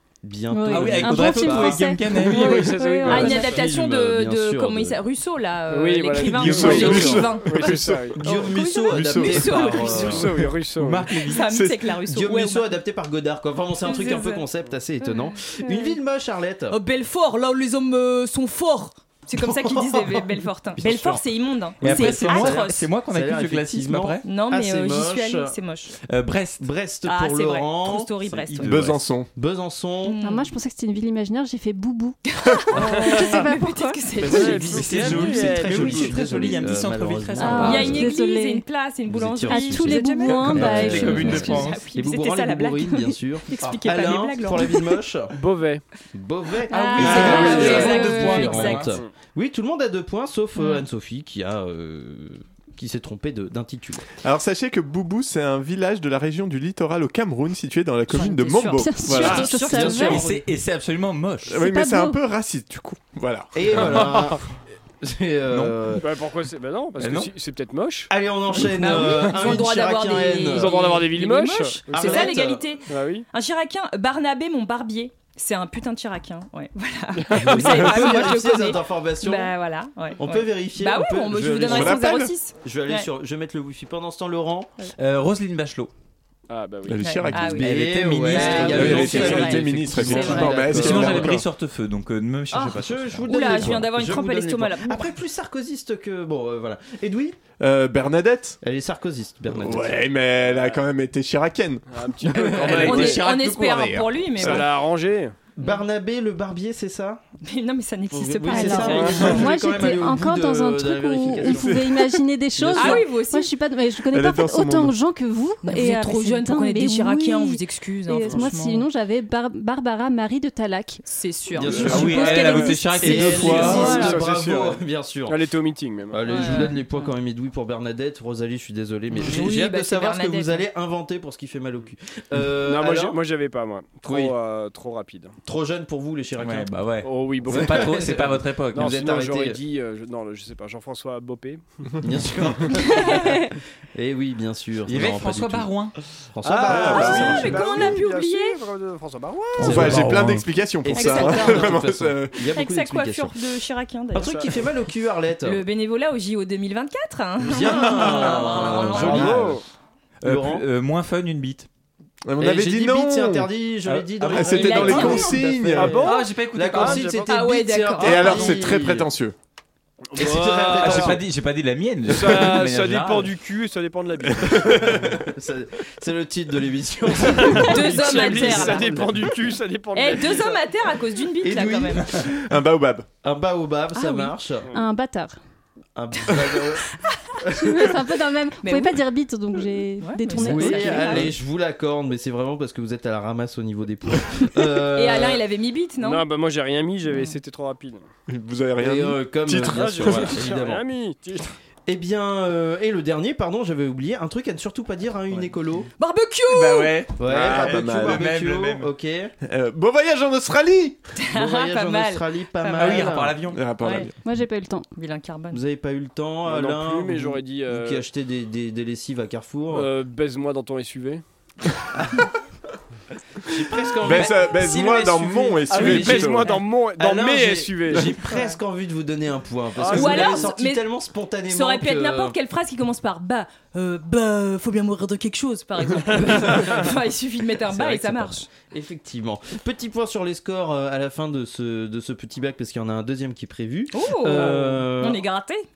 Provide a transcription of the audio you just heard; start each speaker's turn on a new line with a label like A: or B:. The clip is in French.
A: bientôt.
B: Ouais.
C: Ah oui, avec
B: Un
C: Audrey
B: bon film
C: Tautou et
B: français.
C: Guillaume Canet.
B: Oui, oui,
D: ça, ça,
B: oui,
D: oui,
B: oui.
E: Ah,
D: voilà.
E: une
A: film,
E: adaptation
A: euh, bien
E: de, de-
A: sûr,
E: comment il
A: de-
E: s'appelle Rousseau là, euh,
D: Oui, voilà,
E: l'écrivain,
F: Rousseau,
E: euh,
F: Rousseau.
E: l'écrivain.
D: Oui, c'est ça. oui.
A: Guillaume
E: Oh,
A: Musso,
E: Guillaume
A: adapté
E: Musso,
A: par,
E: oui.
A: euh,
D: Rousseau, oui, Rousseau. oui.
C: Marc Lévy.
E: C'est un mix
F: C'est-
E: avec la Rousseau.
A: Guillaume
E: Ouais,
A: Musso
E: ouais.
A: adapté par Godard. Quoi. Enfin, bon, c'est un
E: C'est
A: truc un peu
E: ça.
A: concept assez étonnant. Une
E: Ouais.
A: ville moche, Arlette.
E: Oh, Belfort, là où les hommes euh, sont forts. C'est comme ça qu'ils disent les Bel- Belfortins.
A: Bien
E: Belfort,
A: sûr.
E: c'est immonde. hein.
C: Et après,
E: C'est
C: c'est moi-
E: atroce.
C: C'est moi qu'on
A: Ça a l'air
C: accuse le classisme
A: effectivement-
C: après.
E: Non,
A: Ah,
E: mais
A: c'est
E: euh, j'y suis
A: moche.
E: allée, c'est moche.
C: Euh, Brest.
A: Brest
E: Ah,
A: pour
E: c'est vrai. True
A: Laurent.
E: story,
C: C'est
E: Brest.
C: hideux.
E: ouais.
F: Besançon.
A: Besançon.
E: Mm.
B: Alors Ah, moi, je pensais que c'était une ville imaginaire, j'ai fait Boubou. je sais pas
E: Mais
B: pourquoi.
E: peut-être que c'est-
A: Mais
C: ça,
A: ça,
C: j'ai
A: existe,
C: vu,
A: c'est
C: c'est
A: joli,
C: joli,
A: c'est
C: mais
A: très
C: oui,
A: joli.
C: c'est très joli, il y a un petit
A: Euh,
C: centre-ville très
A: malheureusement.
B: sympa.
E: Il y a une euh,
B: Ah,
E: église,
B: désolée.
E: et une place, et une
A: Vous étiez
E: boulangerie.
B: À
A: Oui,
B: tous
A: vous
B: les
A: êtes jamais
B: bourrins,
A: allés
B: bah,
A: à
C: des
B: je-
C: communes de
B: excusez-moi.
C: France.
E: Oui,
A: hein. Les
E: C'était
A: Bourbourins,
E: ça
A: les
E: la blague.
A: Bourbourines, bien sûr.
E: N'expliquez pas mes
A: Alain
E: blagues,
A: pour
E: Laurent.
A: la ville moche.
D: Beauvais.
A: Beauvais.
E: Ah oui,
C: Ah,
E: c'est
C: oui,
E: vrai,
C: oui,
E: c'est
C: oui,
E: vrai,
C: oui,
E: point,
C: oui,
E: exact.
A: Différente. Oui, tout le monde a deux points, sauf euh,
E: Mm.
A: Anne-Sophie qui a euh, qui s'est trompée de- d'intitulé.
F: Alors sachez que Boubou, c'est un village de la région du littoral au Cameroun, situé dans la commune de
E: t'es sûr.
F: Mombo.
B: Bien
F: Voilà.
B: sûr, je
E: Bien
C: Bien sûr,
B: savais.
C: et c'est- et c'est absolument moche.
F: Oui, mais
B: pas
F: c'est un
B: beau.
F: peu raciste du coup. Voilà.
A: Et voilà. C'est, euh,
D: Bah, pourquoi c'est. Bah non, parce
C: Bah
D: que
C: non.
D: si- c'est peut-être moche.
A: Allez, on enchaîne.
E: Bah oui,
A: euh,
E: ils
A: un
E: ont le droit
A: Chirac,
E: d'avoir
A: un N.
E: des...
D: Ils ont le droit d'avoir des villes moches.
E: C'est ça
A: Arlette.
E: l'égalité.
D: Bah oui.
E: Un Chiraquien, Barnabé, mon barbier. C'est un putain de Chiraquien. Ouais,
A: On
E: voilà.
A: peut
E: Vous savez pas, moi je le
A: vérifier cette
E: connais.
A: information.
E: Bah voilà. ouais,
A: on
E: ouais.
A: peut vérifier.
E: Bah
A: on
E: oui,
A: peut-
E: bon, bah,
A: je
E: je vous
A: vais aller
E: donnerai
A: sur-
F: l'appelle.
E: son 06.
A: Je vais aller
E: Ouais.
A: sur. Je vais mettre le wifi pendant ce temps, Laurent.
C: Euh, Roselyne Bachelot.
D: Ah bah oui.
F: La Lucière
D: Ouais.
F: a
D: Ah
F: quitté.
D: oui. Elle était ministre.
F: Ah oui,
D: Elle
F: elle
D: était
F: était- elle était
D: vrai.
F: ministre,
D: C'est vrai.
F: effectivement. mais
C: Sinon,
F: est-ce qu'elle est
C: j'avais
F: encore
C: pris sortefeu, donc euh, ne me cherchez
A: Ah,
C: pas. sur
A: je, je
C: ça.
A: vous
E: Oula,
A: donne les
E: je
A: points.
E: viens d'avoir une
A: Je
E: crampe
A: vous
E: à
A: donne les
E: l'estomac,
A: points.
E: là.
A: Après, plus sarkozyste que. Bon, euh, voilà. Edoui
F: Euh, Bernadette
A: Elle est sarkozyste, Bernadette.
F: Ouais, mais elle a quand même été chiracienne.
D: Un petit
F: peu.
E: On est- on espère pour lui, mais
D: Ça
E: bon.
D: l'a arrangé.
A: Barnabé le barbier, c'est ça
E: Mais non, mais ça n'existe
A: Oui,
E: pas.
A: c'est ça.
B: Moi,
A: Je vais quand même
B: j'étais
A: aller au
B: encore
A: bout de-
B: dans un
A: de la
B: truc où on
A: vérification.
B: pouvait imaginer des choses.
E: Ah oui, vous aussi.
B: Moi, je suis pas, mais je connais
E: Elle
B: pas
E: est dans son
B: autant de
E: monde.
B: gens que vous.
E: Mais Bah, vous êtes
B: euh,
E: trop
B: c'est
E: jeune pour
B: dingue,
E: connaître
B: mais
E: des Chiraciens,
B: oui.
E: on vous excuse, hein,
B: Et, euh,
E: franchement.
B: moi, sinon, j'avais Bar- Barbara Marie de Talac.
E: C'est sûr.
C: Bien sûr. Ah oui, elle, elle a voté Chirac
A: Et deux fois.
D: Voilà. Ah, Ça,
A: Bravo,
D: c'est sûr, ouais.
A: bien sûr.
D: Elle était au meeting même.
A: Allez, je vous donne les points quand même, Edoui, pour Bernadette. Rosalie, je suis désolé, mais j'ai
D: Oui,
A: j'ai hâte
D: bah,
A: de
D: c'est
A: savoir ce que
D: Bernadette.
A: vous allez
E: hein.
A: inventer pour ce qui fait mal au cul. Euh,
D: non, moi,
A: alors
D: j'ai- moi, j'avais pas moi. Trop,
A: Oui.
D: euh, trop rapide.
A: Trop jeune pour vous, les hein. Chiraciens
C: Ouais, bah ouais.
D: Oh oui, beaucoup.
C: C'est pas trop- c'est pas votre époque.
D: Non,
C: Vous êtes
D: sinon,
C: arrêté. euh,
D: J'aurais dit, euh, je, non, je sais pas, Jean-François Bopé.
A: Bien sûr. Et oui, bien sûr.
C: Il y avait
A: Non, pas
C: François
A: du tout.
C: Barouin.
A: François
D: Ah,
A: Barouin.
D: bah
A: ça
D: oui,
A: marche.
D: mais
E: Comment on a pu oublier
D: François Barouin.
F: Enfin, j'ai
A: Barouin.
F: plein d'explications pour ça. hein.
A: Exactement, de toute
F: Vraiment,
A: façon.
F: ça-
A: Il y a
E: Avec
A: beaucoup
E: sa coiffure
A: d'explications.
E: de Chiraquien,
A: Un
E: d'ailleurs.
A: truc qui fait mal au cul, Arlette.
E: Le bénévolat au JO 2024. hein.
A: Bien. Joli.
D: Bravo.
C: Euh,
A: Laurent.
C: plus- euh, moins fun, une bite.
F: On
A: Et
F: avait
A: j'ai
F: dit
A: dit
F: non.
A: bite, c'est interdit, je
F: Ah,
A: l'ai dit dans
F: ah, C'était
E: Il a
F: dans les
E: dit non.
F: consignes.
D: Ah bon
C: Ah, j'ai pas écouté.
A: La
C: pardon.
A: consigne, c'était
E: Ah ouais,
A: bite, c'est
E: d'accord.
A: interdit.
F: Et alors, c'est très prétentieux.
A: Et c'est très
C: Ah, j'ai
A: prétentieux.
C: pas dit, j'ai pas dit la mienne.
D: Ça,
C: De
D: ça
C: manière
D: dépend
C: générale.
D: du cul et ça dépend de la bite.
A: Ça- C'est le titre de l'émission.
E: Deux hommes à
D: Chablis,
E: terre.
D: ça
E: là.
D: dépend du cul, ça dépend de la
E: Eh,
D: bite.
E: deux hommes à terre à cause d'une bite, là,
A: Edoui.
E: quand même.
F: Un baobab.
A: Un baobab, ça
E: Ah oui.
A: marche.
B: Un bâtard.
A: Un
B: c'est un peu dans le même. Vous
E: Mais
B: pouvez
E: oui.
B: pas dire bite, donc j'ai
E: Ouais,
B: détourné.
A: Oui,
B: Ça fait mal.
A: allez, je vous l'accorde, mais c'est vraiment parce que vous êtes à la ramasse au niveau des points. Euh,
E: Et Alain, il avait mis bite, non
D: Non, bah moi j'ai rien mis, j'avais- c'était trop rapide.
F: Vous avez
A: et,
F: rien dit
A: euh, comme
F: Titre.
A: bien
D: Ah,
A: sûr,
D: j'ai-
A: voilà,
D: j'ai
A: évidemment.
D: rien mis. Titre.
A: Eh bien, euh, et le dernier, pardon, j'avais oublié un truc à ne surtout pas dire à une écolo.
E: Barbecue
C: Bah ouais.
A: Ouais,
F: Ah,
A: barbecue,
F: pas mal.
C: Le même,
A: barbecue,
C: le même.
A: ok.
F: Euh, Bon voyage en Australie
A: Bon voyage
E: Ah, Pas
A: en
E: mal.
A: Australie, pas,
E: Pas
A: mal.
C: Ah oui, par l'avion.
F: Ah, par là.
E: Ouais.
B: Moi, j'ai pas eu le temps.
E: Vilain carbone.
A: Vous avez pas eu le temps,
D: Moi
A: Oh, Alain
D: non plus, mais
A: vous-
D: j'aurais dit.
A: vous
D: euh,
A: qui achetez des, des, des lessives à Carrefour.
D: euh, Baise-moi dans ton SUV.
A: presque envie-
F: Baise- euh, Baise-moi
C: le
F: dans
C: SUV.
F: mon
D: Bah, Ah
F: SUV
D: oui,
A: plutôt.
D: baise-moi dans, mon, dans
A: Alain,
D: mes
A: j'ai-
D: SUV.
A: J'ai presque envie de vous donner un point parce
D: Ah,
A: que
D: ou
A: vous l'avez
E: alors,
A: sorti
E: mais-
A: tellement spontanément.
E: Ça aurait pu être
A: que-
E: n'importe quelle phrase qui commence par bah, euh, bah, faut bien mourir de quelque chose, par exemple. Enfin, il suffit de mettre un
A: C'est
E: bah
A: vrai
E: et
A: que
E: ça
A: c'est pas
E: marche.
A: Effectivement. Petit point sur les scores euh, à la fin de ce, de ce petit bac parce qu'il y en a un deuxième qui est prévu.
E: Oh
A: Euh,
E: On est gratté.